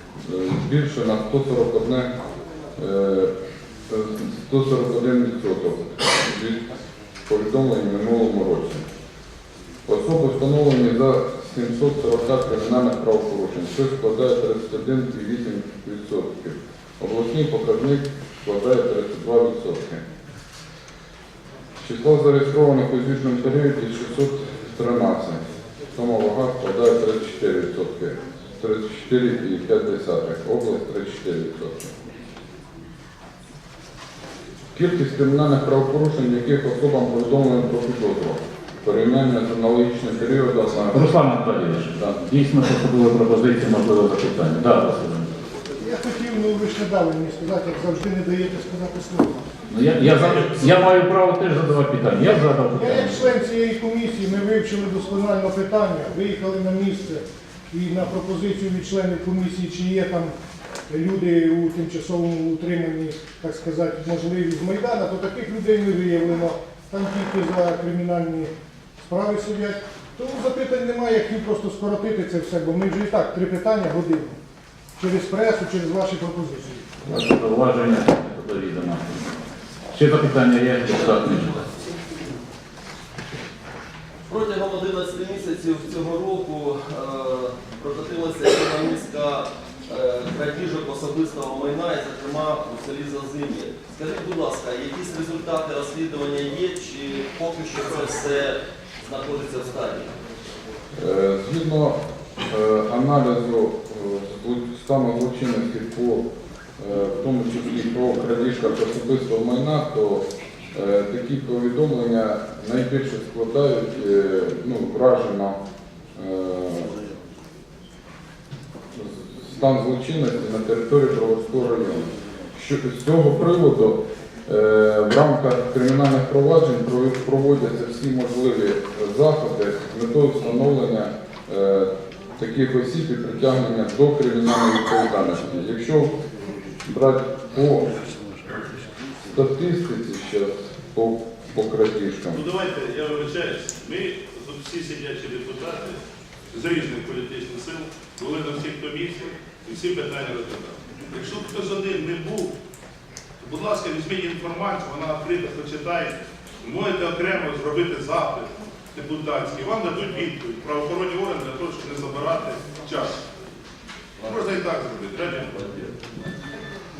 більше на 141 е, 141% від повідомлень в минулому році. Особи встановлені за 740 кримінальних правопорушень, що складає 31,8%. Обласний показник складає 32%. Число зареєстрованих у звітному періоді 613. Сума вага складає 34%. 34,5. Область 34%. Кількість кримінальних правопорушень, яких особам повідомлено про підозру. Порівняння з аналогічним періодом на Руслан Анатолійович, Так. дійсно поступили пропозиції, можливо, запитання. Да, Василь. Я хотів, ну ви ж не дали мені сказати, як завжди не даєте сказати слово. Ну, я, я, за- я маю право теж задавати питання. Я задав Я питання. як член цієї комісії, ми вивчили досконально питання, виїхали на місце і на пропозицію від членів комісії, чи є там люди у тимчасовому утриманні, так сказати, можливі з Майдана, то таких людей не виявлено. Там тільки за кримінальні справи сидять. Тому запитань немає, як їм просто скоротити це все, бо ми вже і так три питання годину. Через пресу, через ваші пропозиції. Ваше зауваження. Ще запитання є, депутат. Протягом 11 місяців цього року е, прокотилася ціла низка е, крадіжок особистого майна, і, зокрема у селі Зазим'я. Скажіть, будь ласка, якісь результати розслідування є, чи поки що це все знаходиться в стадії? Е, Згідно е, аналізу е, стану злочинності по е, в тому числі по крадіжках особистого майна, то е, такі повідомлення найбільше складають е, ну, вражено е, стан злочинності на території Броварського району. Що з цього приводу е, в рамках кримінальних проваджень проводяться всі можливі заходи з метою встановлення е, таких осіб і притягнення до кримінальної відповідальності. Якщо брати по статистиці зараз по, по крадіжкам, Ну давайте, я вибачаюсь, ми всі сидячі депутати з різних політичних сил були на всіх комісіях і всі питання розглядали. Якщо хтось один не був, то, будь ласка, візьміть інформацію, вона відкрита, почитайте. Можете окремо зробити запит депутатський, вам дадуть відповідь правоохоронні органи для того, щоб не забирати час. Можна і так зробити.